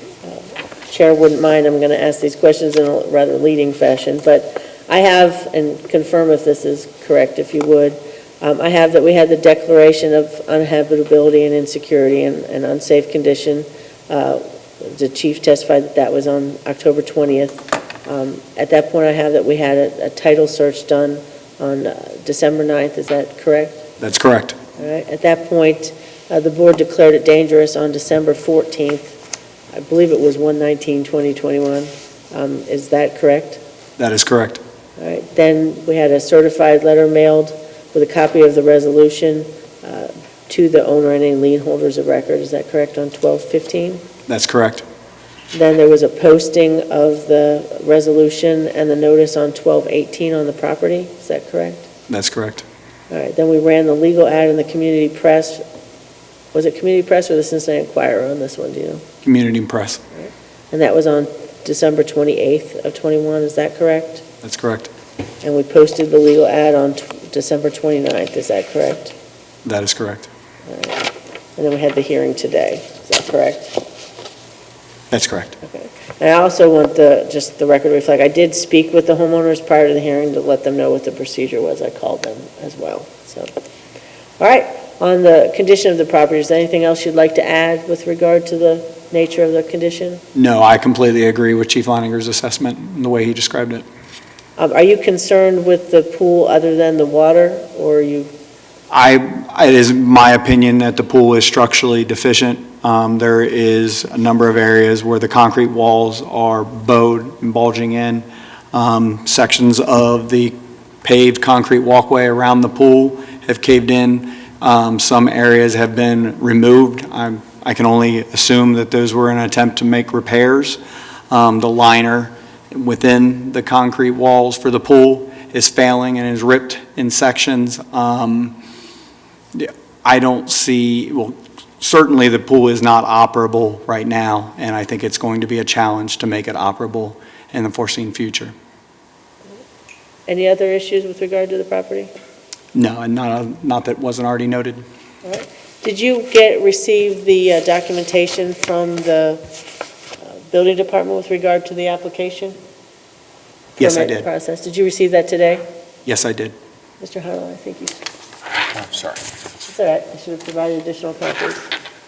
uh, chair wouldn't mind, I'm going to ask these questions in a rather leading fashion, but I have, and confirm if this is correct, if you would, um, I have that we had the declaration of unhabitability and insecurity and and unsafe condition. Uh, The chief testified that that was on October 20th. Um, At that point, I have that we had a a title search done on uh, December 9th, is that correct? That's correct. All right, at that point, uh, the board declared it dangerous on December 14th. I believe it was 119, 2021 Um, Is that correct? That is correct. All right, then we had a certified letter mailed with a copy of the resolution uh, to the owner and any lien holders of record. Is that correct, on 12/15? That's correct. Then there was a posting of the resolution and the notice on 12/18 on the property. Is that correct? That's correct. All right, then we ran the legal ad in the community press. Was it community press or the Cincinnati Enquirer on this one, do you know? Community Press. And that was on December 28th of '21, is that correct? That's correct. And we posted the legal ad on tw- December 29th, is that correct? That is correct. And then we had the hearing today, is that correct? That's correct. And I also want the, just the record to reflect, I did speak with the homeowners prior to the hearing to let them know what the procedure was. I called them as well, so. All right, on the condition of the property, is there anything else you'd like to add with regard to the nature of the condition? No, I completely agree with Chief Leininger's assessment and the way he described it. Um, Are you concerned with the pool other than the water, or are you, I, it is my opinion that the pool is structurally deficient. Um, There is a number of areas where the concrete walls are bowed and bulging in. Um, Sections of the paved concrete walkway around the pool have caved in. Um, Some areas have been removed. I'm- I can only assume that those were in an attempt to make repairs. Um, The liner within the concrete walls for the pool is failing and is ripped in sections. Um, I don't see, well, certainly the pool is not operable right now, and I think it's going to be a challenge to make it operable in the foreseen future. any other issues with regard to the property? No, and not, not that wasn't already noted. Did you get, receive the uh, documentation from the uh, building department with regard to the application? Yes, I Permit did. Process, did you receive that today? Yes, I did. Mr. Huddle, I think you, I'm sorry. it's all right, I should have provided additional copies.